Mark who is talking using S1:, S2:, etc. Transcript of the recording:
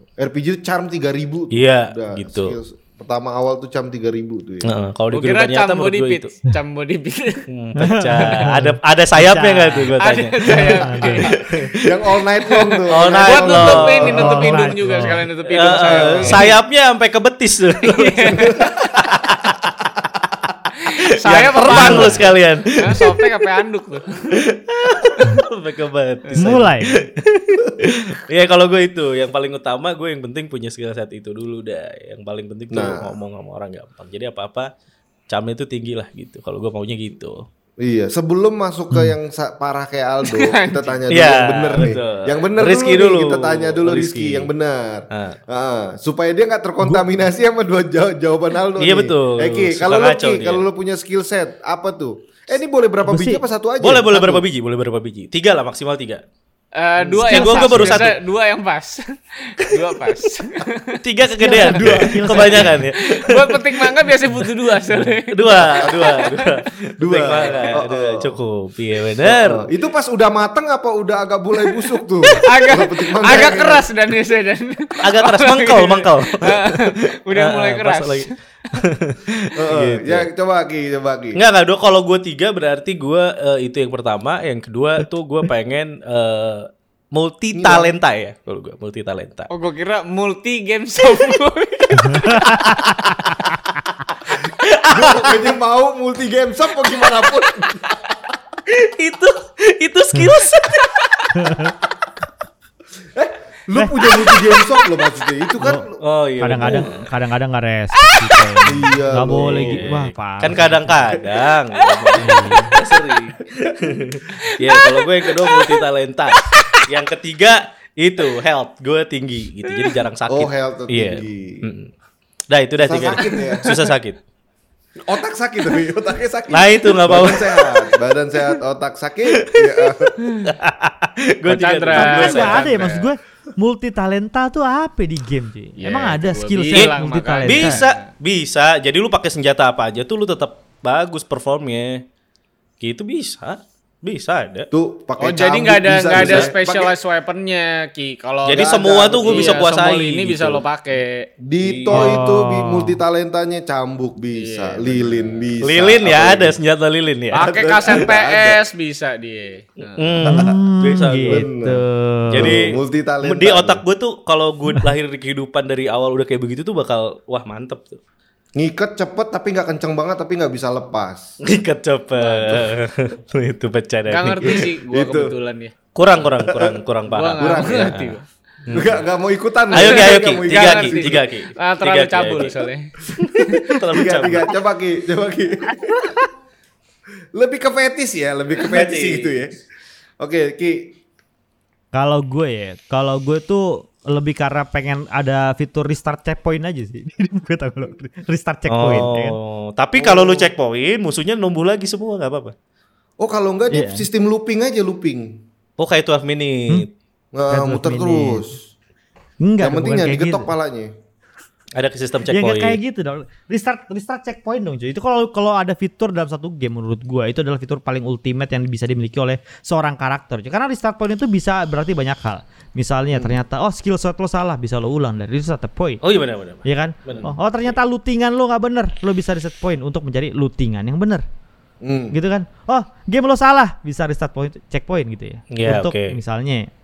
S1: RPG tuh charm 3000 tuh.
S2: Iya,
S1: Udah,
S2: gitu.
S1: skills. Pertama awal tuh charm 3000 tuh ya.
S2: Heeh, kalau di
S3: Gue kira
S2: kehidupan nyata
S3: cam
S2: menurut
S3: body
S2: gue
S3: pit,
S2: itu.
S3: cam body pit.
S2: Hmm, pecah. ada ada sayapnya nggak tuh gue
S3: Ada
S2: tanya?
S3: saya.
S1: yang all night long tuh.
S2: All night
S3: Buat
S2: long.
S3: nutup ini, nutup
S4: Oh,
S3: hidung
S4: right,
S3: juga
S4: oh.
S3: sekalian nutup
S2: Eh,
S3: hidung saya.
S2: eh, sayapnya sampai ke betis tuh.
S3: Saya
S2: perang
S3: pertama
S2: lu sekalian.
S3: Karena softtek apa anduk tuh.
S2: sampai ke betis.
S4: Mulai.
S2: Iya kalau gue itu yang paling utama gue yang penting punya skill set itu dulu dah. Yang paling penting tuh
S1: Nah.
S2: ngomong sama orang gampang. Jadi apa-apa camnya itu tinggi lah gitu. Kalau gue maunya gitu.
S1: Iya, sebelum masuk ke yang sa- parah kayak Aldo, kita
S2: Hmm.
S1: tanya dulu
S2: Iya,
S1: yang bener nih.
S2: betul.
S1: Yang bener
S2: Rizky
S1: dulu, nih,
S2: dulu.
S1: kita tanya dulu Rizky,
S2: Rizky.
S1: yang benar.
S2: Ah.
S1: Ah, supaya dia nggak terkontaminasi sama dua jaw- jawaban Aldo.
S2: Iya,
S1: nih.
S2: betul.
S1: Eh, Ki,
S2: Suka
S1: kalau lo
S2: kacau
S1: Ki,
S2: dia.
S1: kalau lo punya skill set apa tuh? Eh ini boleh berapa biji apa satu aja?
S2: Boleh boleh
S1: Iya. Satu.
S2: berapa biji? Boleh berapa biji? Tiga lah maksimal tiga.
S3: Eh, dua
S2: Skill
S3: yang
S2: gua-
S3: pas.
S2: gua baru
S3: Biasa
S2: satu.
S3: Dua yang pas. Dua pas.
S2: Tiga kegedean.
S4: Skill set dua.
S2: Kebanyakan ya.
S3: Buat petik mangga biasa butuh dua soalnya.
S2: Dua, dua, dua.
S1: Dua.
S2: Tek banget.
S1: Oh, oh.
S2: Dua, cukup. Iya bener.
S1: Oh, itu pas udah mateng apa udah agak mulai busuk tuh? Kalau
S3: agak
S1: petik mangga
S3: agak
S1: ini.
S3: keras dan biasanya dan
S1: oh.
S2: Agak keras mengkal, mengkal.
S3: udah
S2: Ah,
S3: mulai
S2: pas
S3: keras
S2: lagi.
S1: Heeh,
S2: Gitu.
S1: Ya coba Ki, coba Ki.
S2: Enggak enggak, dok. Kalau gue tiga berarti gue eh, itu yang pertama, yang kedua tuh gue pengen multi talenta ya, kalau gue multi talenta.
S3: oh gue kira multi game shop
S1: Gua Pokoknya mau multi game shop apa gimana pun.
S2: itu itu skills.
S1: Lu punya multi game shop lo maksudnya. Itu kan
S2: oh iya.
S4: Kadang-kadang kadang-kadang enggak res. Gitu.
S1: Iya,
S4: Enggak
S1: lo.
S4: boleh gitu. Wah,
S2: bener.
S4: parah.
S2: Kan kadang-kadang.
S3: Iya.
S2: Sering. ya kalau gue yang kedua multi talenta. Yang ketiga itu health gue tinggi gitu. Jadi jarang sakit.
S1: Oh, health tuh
S2: Iya.
S1: tinggi.
S2: Mm-mm. Dah itu dah
S1: Susah
S2: tiga.
S1: sakit ya?
S2: Susah sakit.
S1: otak sakit tapi otaknya sakit.
S2: Nah, itu nggak apa-apa.
S1: Badan sehat, badan sehat, otak sakit. Ya,
S2: Gue
S3: Pak Chandra.
S2: gue
S4: Tapi
S3: Saya
S4: enggak ada ya
S3: tanda.
S4: maksud gue multi talenta tuh apa di game sih?
S3: Ya,
S4: Emang ada
S3: itu gua
S4: skill set
S3: bilang,
S4: Iya, multi
S3: makanya.
S4: talenta?
S2: Iya. Bisa, bisa. Jadi lu pakai senjata apa aja tuh lu tetap bagus performnya. Gitu bisa. Bisa ada.
S1: Tuh
S3: oh
S1: pakai
S3: jadi
S1: cambuk
S3: nggak ada
S1: bisa, ya.
S3: nggak ada
S1: bisa.
S3: specialized weaponnya ki kalau
S2: Jadi
S3: nggak
S2: semua
S3: ada,
S2: tuh gue
S3: iya,
S2: bisa kuasai.
S3: semua ini
S2: gitu.
S3: bisa lo pakai
S1: Pakai- Dito
S4: Oh.
S1: itu multi talentanya cambuk
S3: Iya,
S1: bisa, lilin bisa.
S2: Lilin ya
S1: Apa
S2: ada
S1: lagi?
S2: senjata lilin ya.
S4: Ah.
S3: pakai
S1: Ada,
S3: kaset
S1: ada.
S3: PS bisa dia Nah.
S2: Hmm, bisa.
S4: Gitu.
S2: Jadi
S1: multi talenta.
S2: di otak gue tuh kalau gue lahir di kehidupan dari awal udah kayak begitu tuh bakal wah mantep tuh.
S1: Ngiket cepet tapi nggak kenceng banget tapi nggak bisa lepas.
S2: Ikat cepet. itu pecah
S3: nggak
S2: dari.
S3: ngerti sih gue
S1: Itu. ya.
S3: kebetulan ya
S2: Kurang kurang kurang kurang
S3: gue
S2: parah.
S3: nggak ngerti gua.
S1: Nggak nggak mau ikutan.
S2: Hmm. Ayo Ki, ayo Ki.
S1: Nggak
S2: Tiga
S1: mau ikutan.
S2: Ki,
S3: ngerti.
S2: tiga Ki.
S3: Ah, terlalu
S2: Tiga Ki,
S3: cabul
S2: ayo Ki.
S3: soalnya
S2: Terlalu
S1: tiga
S2: cabul.
S1: tiga coba ki coba ki lebih ke fetis ya lebih ke fetis
S2: Fetis.
S1: gitu ya oke ki
S4: Kalau gue ya, kalau gue tuh lebih karena pengen ada fitur restart checkpoint aja sih. Jadi gue tahu lo restart checkpoint ya kan.
S2: Oh, tapi kalau lu checkpoint musuhnya numbuh lagi semua nggak apa-apa. Iya.
S1: oh kalau enggak di sistem looping aja looping
S2: Oh kayak 12
S4: Hmm.
S2: minute.
S1: Nggak,
S4: Red
S1: muter
S4: Bull
S1: terus.
S4: Enggak,
S1: yang penting
S4: bukan
S1: jangan
S4: kayak
S1: digetok
S4: gitu.
S1: palanya.
S2: Ada ke sistem
S4: Ya
S2: checkpoint.
S4: nggak kayak gitu dong. Restart restart checkpoint dong cuy. Itu kalau kalau ada fitur dalam satu game menurut gua itu adalah fitur paling ultimate yang bisa dimiliki oleh seorang karakter. cuy. Karena restart point itu bisa berarti banyak hal. Misalnya
S2: Hmm.
S4: ternyata oh skill shot lo salah bisa lo ulang dari restart point.
S2: Oh iya benar benar.
S4: Iya kan?
S2: Bener.
S4: Oh, oh, ternyata lootingan lo nggak bener. Lo bisa reset point untuk mencari lootingan yang bener.
S1: Hmm.
S4: Gitu kan? Oh game lo salah bisa restart point checkpoint gitu ya.
S2: Iya,
S4: untuk
S2: oke.
S4: misalnya